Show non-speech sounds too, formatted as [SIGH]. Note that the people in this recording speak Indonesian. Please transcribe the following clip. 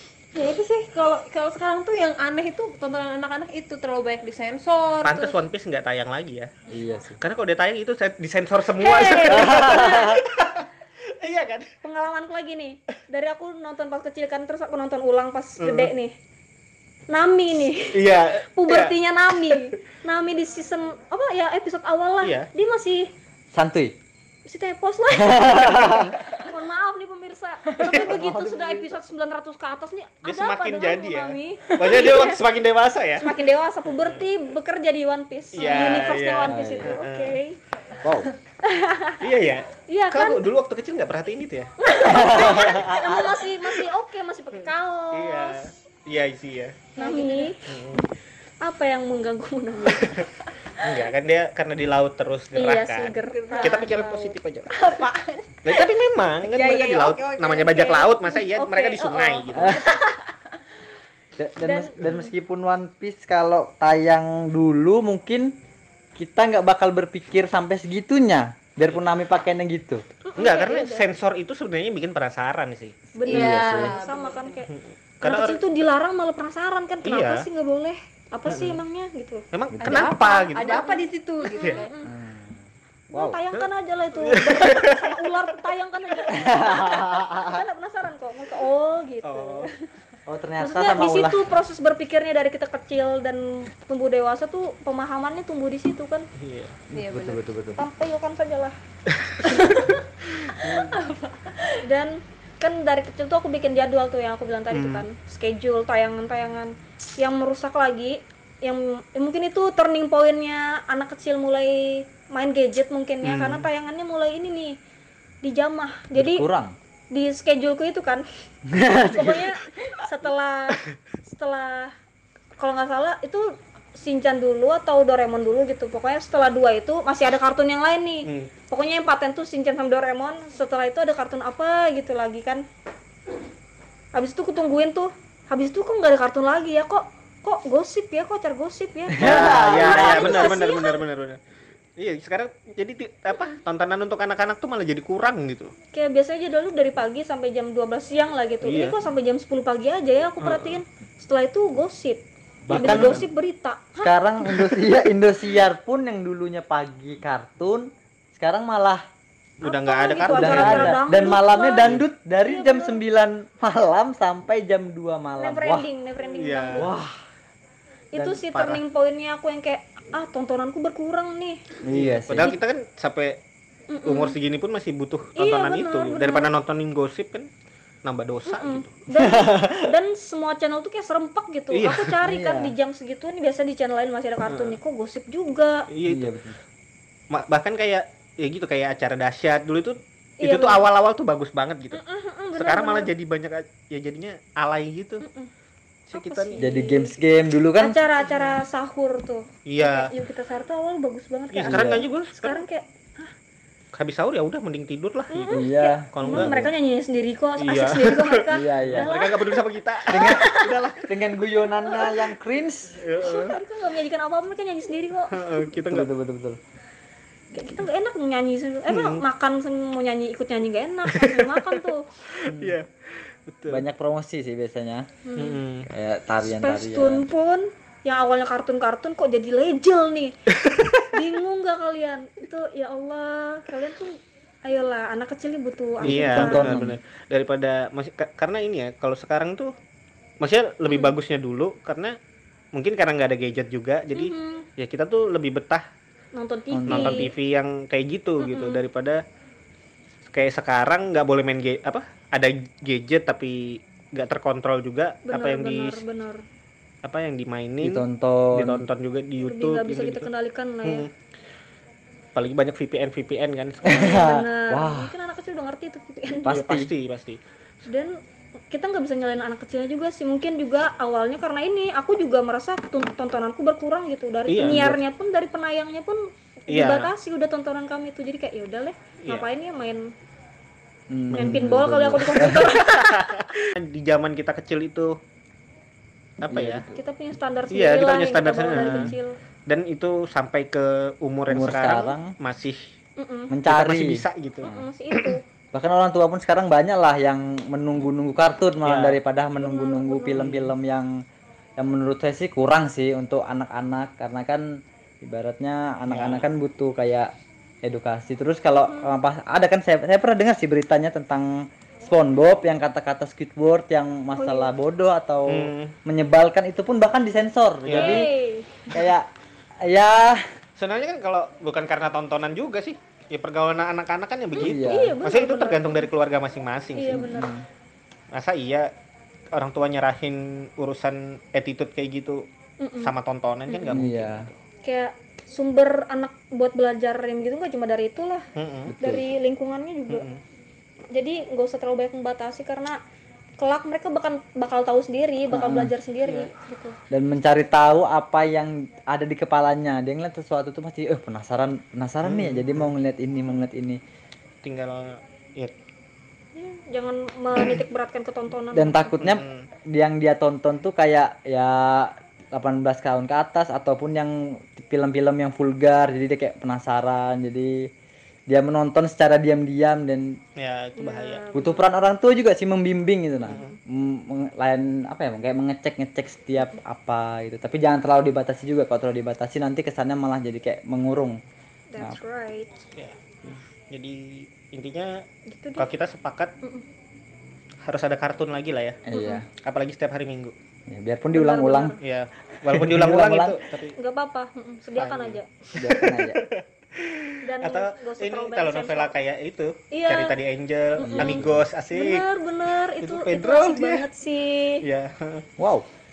Ya itu sih kalau kalau sekarang tuh yang aneh itu tontonan anak-anak itu terlalu banyak disensor. Pantes terus- One Piece nggak tayang lagi ya. Iya sih. Karena kalau dia tayang itu saya disensor semua. Iya kan? Pengalamanku lagi nih, dari aku nonton pas kecil kan terus aku nonton ulang pas gede nih. Nami nih, Iya. pubertinya Nami. [LAUGHS] Nami di season apa ya episode awal lah. Iya. Dia masih Santuy. si tepos lah. [LAUGHS] Mohon maaf nih pemirsa. Tapi begitu sudah episode 900 ke atas nih, Dia ada apa semakin dengan jadi ya. Nami? Maksudnya dia waktu [LAUGHS] semakin dewasa ya. Semakin dewasa puberti bekerja di One Piece. Iya, Universe-nya iya. One Piece itu. Iya. Oke. Wow. [LAUGHS] iya ya. Iya kan? Kamu dulu waktu kecil nggak perhatiin itu ya? Kamu [LAUGHS] masih masih oke, masih pakai kaos. Iya. Iya sih ya. Nami. Apa yang mengganggu Nami? [LAUGHS] Enggak kan dia karena di laut terus Iya gerak sih, kan. gerak. Kita pikirin positif aja. Apaan? tapi memang kan Ya, mereka ya, di laut. oke, oke, Namanya oke. bajak laut, masa iya Oke, mereka di sungai oh, oh. gitu. Da- Dan, mes- dan meskipun One Piece kalau tayang dulu mungkin kita nggak bakal berpikir sampai segitunya. Biarpun Nami pakainya gitu. Enggak, karena sensor itu sebenarnya bikin penasaran sih. Bener. Iya. Sama kan kayak Karena anak kecil tuh dilarang malah penasaran kan kenapa Iya. sih nggak boleh? Apa sih emangnya gitu? memang Ada kenapa apa? gitu. Ada apa di situ gitu Iya. kan. Wow. Wow. tayangkan aja lah itu. [LAUGHS] Sama ular tayangkan aja. [LAUGHS] Kita nggak penasaran kok. Oh gitu. Oh. Oh ternyata Maksudnya sama di ulah. situ proses berpikirnya dari kita kecil dan tumbuh dewasa tuh pemahamannya tumbuh di situ kan. Iya. Iya Betul betul betul. tampilkan saja lah [LAUGHS] dan kan dari kecil tuh aku bikin jadwal tuh yang aku bilang tadi tuh Hmm. kan schedule tayangan-tayangan yang merusak lagi yang ya mungkin itu turning pointnya anak kecil mulai main gadget mungkin ya Hmm. karena tayangannya mulai ini nih dijamah jadi kurang. Di scheduleku itu kan. [LAUGHS] Pokoknya setelah setelah kalau nggak salah itu Shinchan dulu atau Doraemon dulu gitu. Pokoknya setelah dua itu masih ada kartun yang lain nih. Hmm. pokoknya yang paten tuh Shinchan sama Doraemon. Setelah itu ada kartun apa gitu lagi kan. Habis itu kutungguin tuh. Habis itu kok nggak ada kartun lagi ya? Kok kok gosip ya? Kok acara gosip ya? [LAUGHS] Ya, ya, ya, benar nggak benar sih? benar benar benar. Iya, sekarang jadi apa? Tontonan untuk anak-anak tuh malah jadi kurang gitu. kayak biasanya dulu dari pagi sampai jam 12 siang lah gitu ini Iya. kok sampai jam 10 pagi aja ya aku perhatiin setelah itu gosip Bahkan- gosip berita Sekarang Indosiar Indosiar pun yang dulunya pagi kartun sekarang malah Udah nggak ada gitu, kartun. udah nggak ada. dangdut Dan malamnya lah. dangdut dari Iya, jam bener. 9 malam sampai jam 2 malam. never Wah. ending never ending Iya. Wah. itu sih parah. turning pointnya aku yang kayak ah tontonanku berkurang nih Iya sih. Padahal kita kan sampai umur segini pun masih butuh Iya, tontonan benar, itu benar. daripada nontonin gosip kan. nambah dosa gitu dan [LAUGHS] dan semua channel tuh kayak serempak gitu Iya. aku cari kan Iya. di jam segitu nih biasa di channel lain masih ada kartun nih kok gosip juga iya itu iya betul bahkan kayak ya gitu kayak acara dahsyat dulu itu Iya, itu tuh bener. awal-awal tuh bagus banget gitu Mm-mm, bener, sekarang malah bener. jadi banyak ya jadinya alay gitu Si Kita sih? nih jadi games game dulu kan. Acara-acara sahur tuh. Iya. Yuk kita sahur tuh awal bagus banget Iya, kayak sekarang Iya. nggak juga sekarang sekarang kayak habis sahur ya udah mending tidur lah. Gitu. iya. Kalau enggak mereka nyanyi sendiri kok asik Iya. sendiri kok mereka. [LAUGHS] Iya iya. Mereka nggak peduli sama kita. [LAUGHS] [LAUGHS] Udahlah. dengan guyonannya yang cringe. Mereka nggak menyanyikan apa-apa mereka nyanyi sendiri kok. Heeh, kita nggak betul betul, betul. Kayak kita nggak enak nyanyi sendiri eh emang makan mau nyanyi ikut nyanyi nggak enak. Sambil makan tuh. [LAUGHS] Iya betul. Banyak promosi sih biasanya. Mm-mm. kayak tarian Space tarian Tune pun yang awalnya kartun-kartun kok jadi legel nih. [LAUGHS] Bingung nggak kalian? Itu ya Allah kalian tuh ayolah anak kecil ini butuh Iya, Tontonan. benar-benar. Daripada masih ka- karena ini ya, kalau sekarang tuh maksudnya lebih bagusnya dulu karena mungkin karena nggak ada gadget juga, jadi Mhm. ya kita tuh lebih betah nonton TV nonton TV yang kayak gitu gitu daripada kayak sekarang nggak boleh main ga- apa ada gadget tapi nggak terkontrol juga bener apa yang di bener bener apa yang dimainin ditonton. ditonton juga di lebih YouTube nggak bisa gitu, kita gitu. kendalikan lah ya. Hmm. apalagi banyak VPN VPN kan [LAUGHS] sekarang. bener Wah. mungkin anak kecil udah ngerti itu VPN Ya, pasti. pasti pasti. Dan kita nggak bisa nyalain anak kecilnya juga sih. Mungkin juga awalnya karena ini aku juga merasa tontonanku berkurang gitu. Dari Iya, penyiarnya pun dari penayangnya pun Iya. dibatasi udah tontonan kami itu. Jadi kayak ya udah deh Iya. ngapain ya main Hmm, main pinball kali aku di komputer? [LAUGHS] Di zaman kita kecil itu apa Iya, ya? Kita punya standar Iya, sendiri kita lah punya yang standar kita dari sendiri. kecil. Dan itu sampai ke umur yang Umur sekarang, sekarang. masih kita mencari. Masih bisa gitu. Mm-mm, masih itu bahkan orang tua pun sekarang banyak lah yang menunggu-nunggu kartun malah Ya. daripada menunggu-nunggu film-film yang yang menurut saya sih kurang sih untuk anak-anak. Karena kan ibaratnya anak-anak kan butuh kayak edukasi. Terus kalau apa ada kan saya saya pernah dengar sih beritanya tentang SpongeBob yang kata-kata Squidward yang masalah bodoh atau Hmm. menyebalkan itu pun bahkan disensor. Iya. jadi kayak ya. Sebenarnya kan kalau bukan karena tontonan juga sih ya pergaulan anak-anak kan yang begitu. Iya. Iya, Maksudnya itu tergantung dari keluarga masing-masing iya sih. benar. Masa iya orang tua nyerahin urusan attitude kayak gitu Mm-mm. sama tontonan kan nggak mungkin. Iya. Kayak sumber anak buat belajar yang gitu nggak cuma dari itulah. Mm-mm. dari lingkungannya juga. Mm-mm. jadi nggak usah terlalu banyak membatasi karena kelak mereka bakal bakal tahu sendiri bakal belajar sendiri gitu. Dan mencari tahu apa yang ada di kepalanya. Dia ngeliat sesuatu tuh pasti eh penasaran penasaran nih jadi mau ngeliat ini mau ngeliat ini. Tinggal ya Ya, jangan menitik beratkan ketontonan. Dan takutnya mm, yang dia tonton tuh kayak ya 18 tahun ke atas ataupun yang film-film yang vulgar jadi dia kayak penasaran jadi dia menonton secara diam-diam dan ya itu bahaya. butuh peran orang tua juga sih membimbing gitu nah. M- meng- lain apa ya kayak mengecek ngecek setiap apa gitu. Tapi jangan terlalu dibatasi juga. Kalau terlalu dibatasi nanti kesannya malah jadi kayak mengurung. That's right. Ya. Jadi intinya gitu deh. kalau kita sepakat harus ada kartun lagi lah ya. Iya. Apalagi setiap hari minggu. Ya, biarpun diulang-ulang. Ya walaupun diulang-ulang itu tapi nggak apa-apa. Sediakan aja. Biarkan [LAUGHS] aja dan atau ini kalau novela sensor. kayak itu Iya. Cerita di Angel Amigos asik. Bener bener. Itu Itu itu, Pedro, asik dia. banget sih. Ya wow.